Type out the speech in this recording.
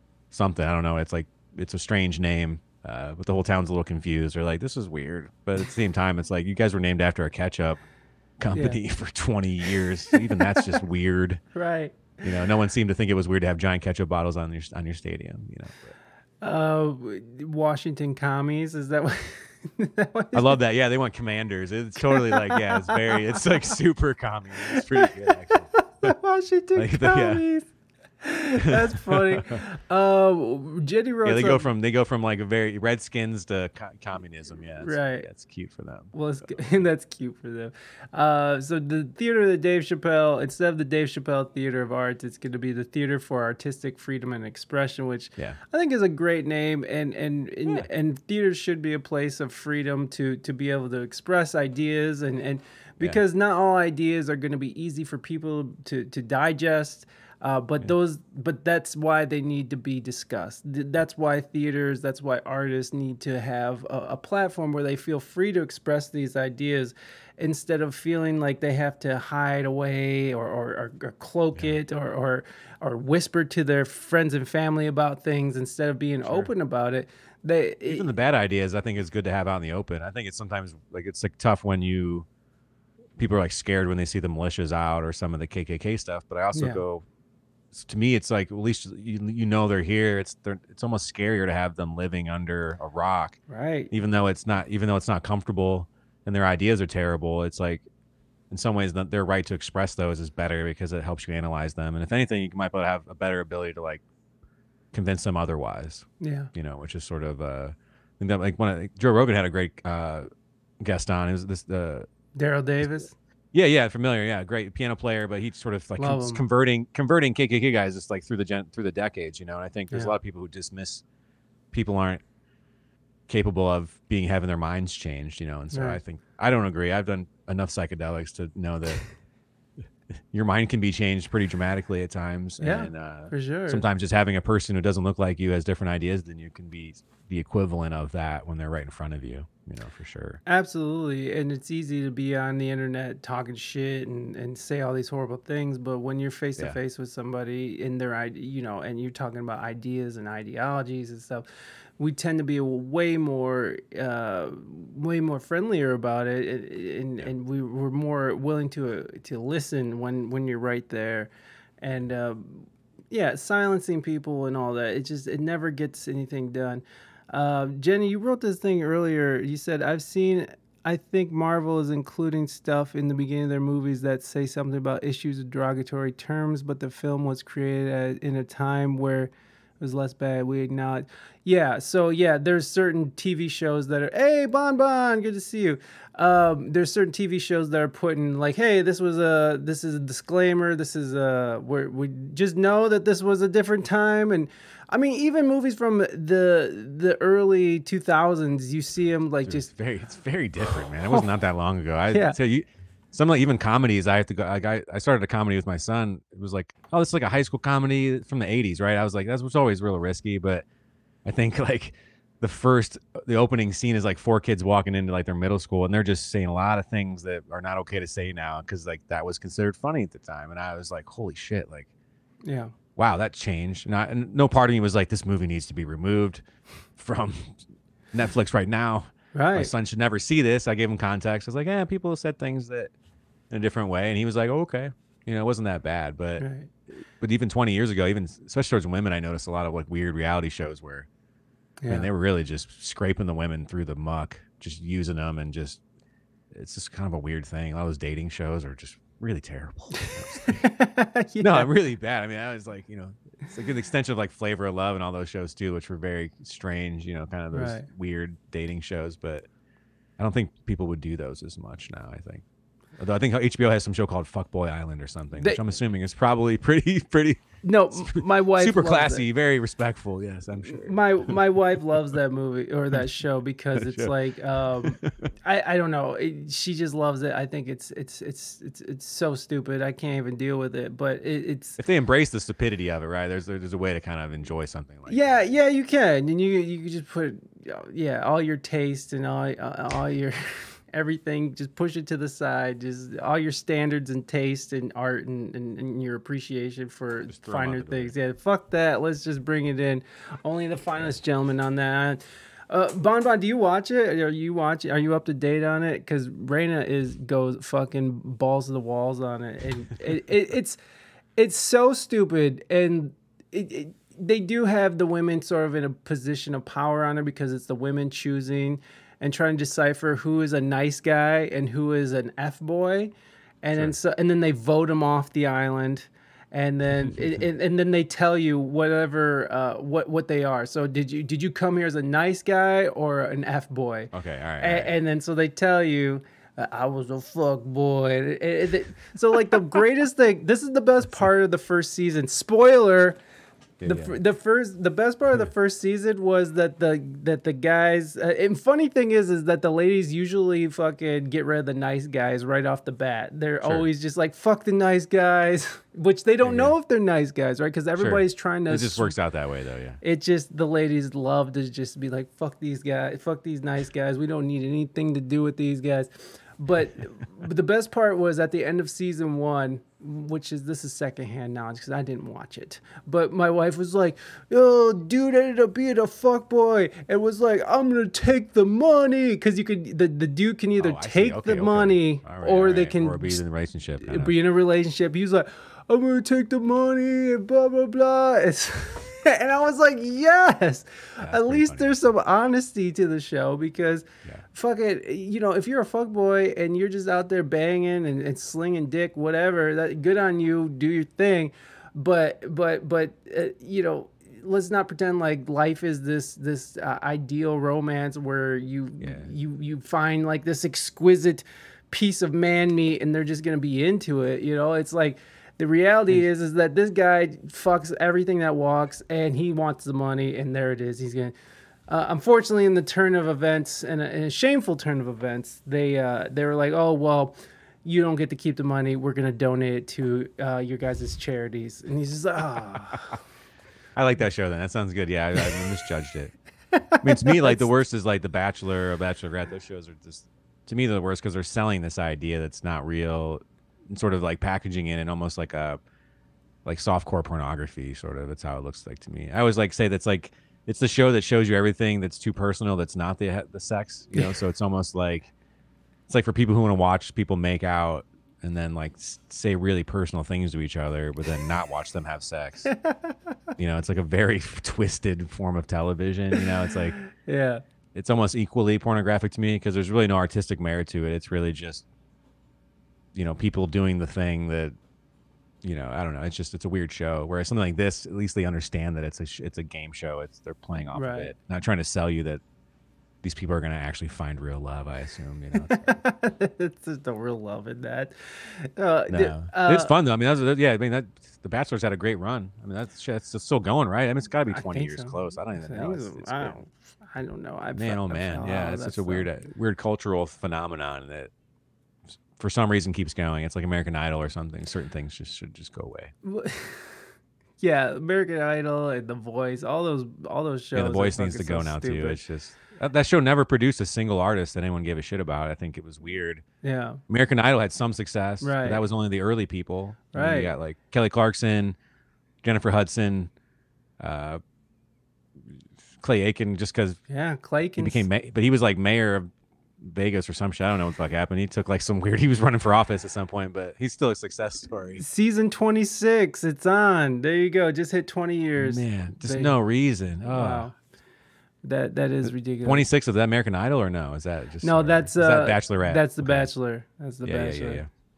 something. I don't know. It's like it's a strange name. Uh, but the whole town's a little confused. They're like, "This is weird," but at the same time, it's like you guys were named after a ketchup company for 20 years. Even that's just weird. right. You know, no one seemed to think it was weird to have giant ketchup bottles on your on your stadium. You know, Uh, Washington commies. Is that what? I love that. Yeah, they want commanders. It's totally like yeah, it's very, it's like super common. It's pretty good actually. Washington Like the- yeah. That's funny. Uh, Jenny wrote. Yeah, they go from they go from like a very Redskins to co- communism. Yeah, it's, Right. That's cute for them. Well, it's, that's cute for them. Uh, so the theater of the Dave Chappelle, instead of the Dave Chappelle Theater of Arts, it's going to be the Theater for Artistic Freedom and Expression, which Yeah. I think is a great name. And and and, and theaters should be a place of freedom to to be able to express ideas and and because not all ideas are going to be easy for people to to digest. Uh, but those, but that's why they need to be discussed. That's why theaters, that's why artists need to have a, a platform where they feel free to express these ideas, instead of feeling like they have to hide away or or, or, or cloak it or, or or whisper to their friends and family about things instead of being open about it. They Even the bad ideas, I think, is good to have out in the open. I think it's sometimes like it's like tough when you people are like scared when they see the militias out or some of the KKK stuff. But I also Yeah. go, to me, it's like at least you, you know they're here. It's they're, it's almost scarier to have them living under a rock, right. even though it's not even though it's not comfortable and their ideas are terrible. It's like in some ways that their right to express those is better because it helps you analyze them. And if anything, you might be able to have a better ability to like convince them otherwise Yeah. you know, which is sort of uh, I think that like one of Joe Rogan had a great uh, guest on. Is this the Daryl Davis. Yeah yeah familiar yeah great piano player, but he's sort of like con- converting converting KKK guys just like through the gen- through the decades, you know. And I think there's Yeah. a lot of people who dismiss people aren't capable of being having their minds changed, you know. And so I think I don't agree. I've done enough psychedelics to know that. Your mind can be changed pretty dramatically at times. Yeah, and, uh, for sure. Sometimes just having a person who doesn't look like you has different ideas than you can be the equivalent of that when they're right in front of you, you know, for sure. Absolutely. And it's easy to be on the internet talking shit and, and say all these horrible things. But when you're face to face with somebody in their, you know, and you're talking about ideas and ideologies and stuff, we tend to be way more, uh, way more friendlier about it. And, and, and we, we're more willing to, uh, to listen when, when you're right there. And, uh, yeah, silencing people and all that. It just, it never gets anything done. Um, Jenny, you wrote this thing earlier. You said I've seen. I think Marvel is including stuff in the beginning of their movies that say something about issues of derogatory terms, but the film was created at, in a time where it was less bad. We acknowledge. Yeah, so yeah, there's certain TV shows that are, hey, Bon Bon, good to see you. Um, there's certain TV shows that are putting like, hey, this was a, this is a disclaimer. This is a, we we just know that this was a different time. And I mean, even movies from the the early 2000s, you see them like just It's very, it's very different, man. It was not that long ago. I Yeah. tell you, some like even comedies. I have to go. Like I, I started a comedy with my son. It was like, oh, this is like a high school comedy from the '80s, right? I was like, that was always real risky, but I think like the first, the opening scene is like four kids walking into like their middle school, and they're just saying a lot of things that are not okay to say now because like that was considered funny at the time, and I was like, holy shit, like yeah. Wow, that changed. Not, and no part of me was like, this movie needs to be removed from Netflix right now. My son should never see this. I gave him context. I was like, yeah, people said things that in a different way, and he was like, oh, okay, you know, it wasn't that bad. But Right. but even 20 years ago, even especially towards women, I noticed a lot of like weird reality shows where, Yeah. man, they were really just scraping the women through the muck, just using them, and just it's just kind of a weird thing. A lot of those dating shows are just really terrible. No, Yeah. really bad. I mean, I was like, you know, it's like an extension of like Flavor of Love and all those shows too, which were very strange, you know, kind of those Right. weird dating shows. But I don't think people would do those as much now. I think, although I think HBO has some show called Fuckboy Island or something, which I'm assuming is probably pretty, pretty No, my wife super classy, very respectful. Yes, I'm sure. my my wife loves that movie or that show because That it's show. like um I, I don't know it, she just loves it i think it's it's it's it's it's so stupid i can't even deal with it but it, it's If they embrace the stupidity of it, right? There's there's a way to kind of enjoy something like. yeah yeah you can and you you can just put yeah all your taste and all all your everything just push it to the side just all your standards and taste and art and, and, and your appreciation for throw 'em out finer things. Yeah fuck that. Let's just bring it in. Only the finest gentleman on that. Uh, Bon Bon, do you watch it? Are you watch? Are you up to date on it? Because Reina is goes fucking balls to the walls on it, and it, it, it's it's so stupid, and it, it, they do have the women sort of in a position of power on it because it's the women choosing and trying to decipher who is a nice guy and who is an f boy, and then so and then they vote him off the island. And then, and, and then they tell you whatever uh, what what they are. So did you did you come here as a nice guy or an f boy? Okay, all right. A- and, then so they tell you uh, I was a fuck boy. And- and- and- so like the greatest thing. This is the best part of the first season. Spoiler. Yeah, The, yeah. the first the best part of the first season was that the that the guys uh, and funny thing is is that the ladies usually fucking get rid of the nice guys right off the bat. They're Sure. always just like fuck the nice guys, which they don't know if they're nice guys, right? Because Sure. everybody's trying to It just works out that way, though. Yeah. it just the ladies love to just be like fuck these guys fuck these nice guys we don't need anything to do with these guys but, but the best part was at the end of season one which is this is secondhand knowledge because i didn't watch it but my wife was like oh dude ended up being a fuck boy and was like i'm gonna take the money because you could the, the dude can either Oh, take Okay, the okay. money right, or all they can or be in a relationship. kind of. be in a relationship. He was like, I'm gonna take the money and blah blah blah. It's, and I was like, yes. At least there's some honesty to the show because fuck it, you know, if you're a fuck boy and you're just out there banging and, and slinging dick, whatever, that good on you, do your thing. But but but uh, you know, let's not pretend like life is this this uh, ideal romance where you you you find like this exquisite piece of man meat and they're just gonna be into it. You know, it's like the reality is is that this guy fucks everything that walks and he wants the money and there it is. He's gonna. Uh, unfortunately, in the turn of events, and a, a shameful turn of events, they uh, they were like, "Oh well, you don't get to keep the money. We're gonna donate it to uh, your guys' charities." And he's just "Ah." I like that show. Then that sounds good. Yeah, I, I misjudged it. I mean, to me, like the worst is like The Bachelor or Bachelorette. Those shows are just to me the worst because they're selling this idea that's not real, and sort of like packaging it in almost like a like softcore pornography. Sort of. That's how it looks like to me. I always like say that's like it's the show that shows you everything that's too personal. That's not the the sex. You know, so it's almost like it's like for people who want to watch people make out and then like say really personal things to each other, but then not watch them have sex. you know, it's like a very twisted form of television. You know, it's like Yeah. it's almost equally pornographic to me because there's really no artistic merit to it. It's really just you know people doing the thing that you know I don't know. It's just it's a weird show. Whereas something like this, at least they understand that it's a sh- it's a game show. It's they're playing off Right. of it, not trying to sell you that these people are going to actually find real love. I assume you know. It's- it's just a real love in that. Uh, no, uh, it's fun though. I mean, that's that- yeah. I mean, that The Bachelor's had a great run. I mean, that's shit, it's still going, right? I mean, it's got to be I 20 think years so. close. I don't even know. It's, it's I been- don't, I don't know. I man, fe- oh I man, fell out yeah, of it's such a weird, uh, weird cultural phenomenon that for some reason keeps going. It's like American Idol or something. Certain things just should just go away. Yeah, American Idol and The Voice, all those, all those shows. Yeah, the voice needs to go so now too. It's just that, that show never produced a single artist that anyone gave a shit about. I think it was weird. Yeah. American Idol had some success, but Right. that was only the early people. And Right. You got like Kelly Clarkson, Jennifer Hudson, uh, Clay Aiken, just because Yeah, Clay he became, ma- but he was like mayor of Vegas or some shit. I don't know what the fuck happened. He took like some weird. He was running for office at some point, but he's still a success story. Season 26, it's on. There you go. Just hit 20 years. Man, just They- no reason. Oh. Wow. That that is ridiculous. Twenty six of that American Idol or no? Is that just No, or that's uh, that Bachelorette? That's the. Bachelor. That's the Yeah, yeah, yeah, Bachelor. yeah.